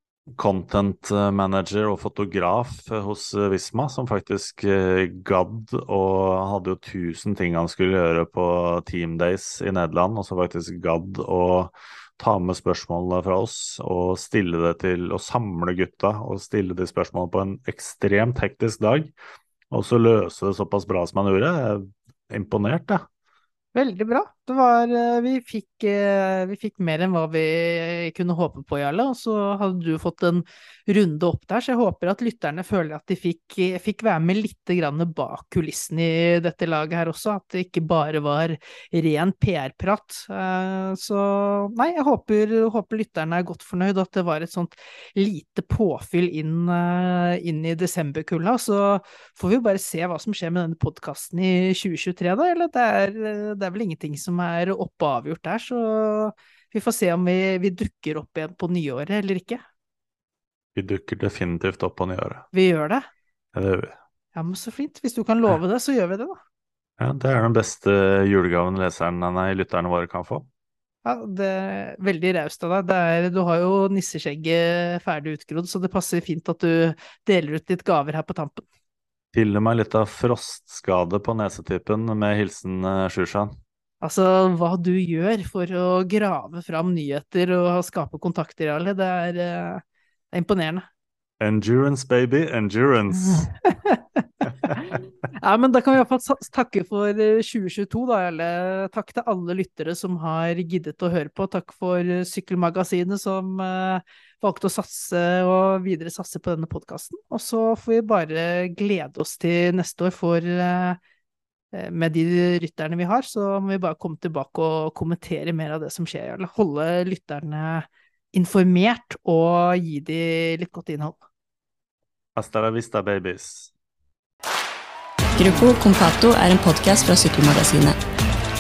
content manager og fotograf eh, hos eh, Visma, som faktisk eh, gadd og hadde jo tusen ting han skulle gjøre på Team Days i Nederland, og som faktisk gadd å ta med spørsmålene fra oss og stille det til å samle gutta og stille de spørsmålene på en ekstremt hektisk dag, og så løse det såpass bra som han gjorde. Er imponert, jeg. Veldig bra. Det var eh, Vi fikk, eh, vi fikk mer enn hva vi kunne håpe på, Jarle. Og så hadde du fått en runde opp der, så jeg håper at lytterne føler at de fikk, fikk være med litt bak kulissene i dette laget her også. At det ikke bare var ren PR-prat. Eh, så nei, jeg håper, håper lytterne er godt fornøyd, at det var et sånt lite påfyll inn, inn i desemberkulda. Så får vi bare se hva som skjer med denne podkasten i 2023, da. Eller det er, det er vel ingenting som er oppe og avgjort der, så vi får se om vi, vi dukker opp igjen på nyåret eller ikke. Vi dukker definitivt opp på nyåret. Vi gjør det? Ja, det gjør vi. Ja, men så fint. Hvis du kan love det, så gjør vi det, da. Ja, det er den beste julegaven leserne, nei, lytterne våre kan få. Ja, det er veldig raust av deg. Du har jo nisseskjegget ferdig utgrodd, så det passer fint at du deler ut litt gaver her på tampen. Til og med litt av frostskade på nesetippen, med hilsen uh, Sjushan. Altså, hva du gjør for å grave fram nyheter og skape kontakter, Jarle, det er, uh, er imponerende. Endurance, baby. Endurance. ja, men da kan vi iallfall takke for 2022, eh, da, Jarle. Takk til alle lyttere som har giddet å høre på. Takk for Sykkelmagasinet som uh, valgte å satse og videre satse på denne podkasten. Og så får vi bare glede oss til neste år, for uh, med de rytterne vi har, så må vi bare komme tilbake og kommentere mer av det som skjer. Eller holde lytterne informert og gi dem litt godt innhold. Hasta la vista, babies. Gruppo Compato er en podkast fra Sykkelmagasinet.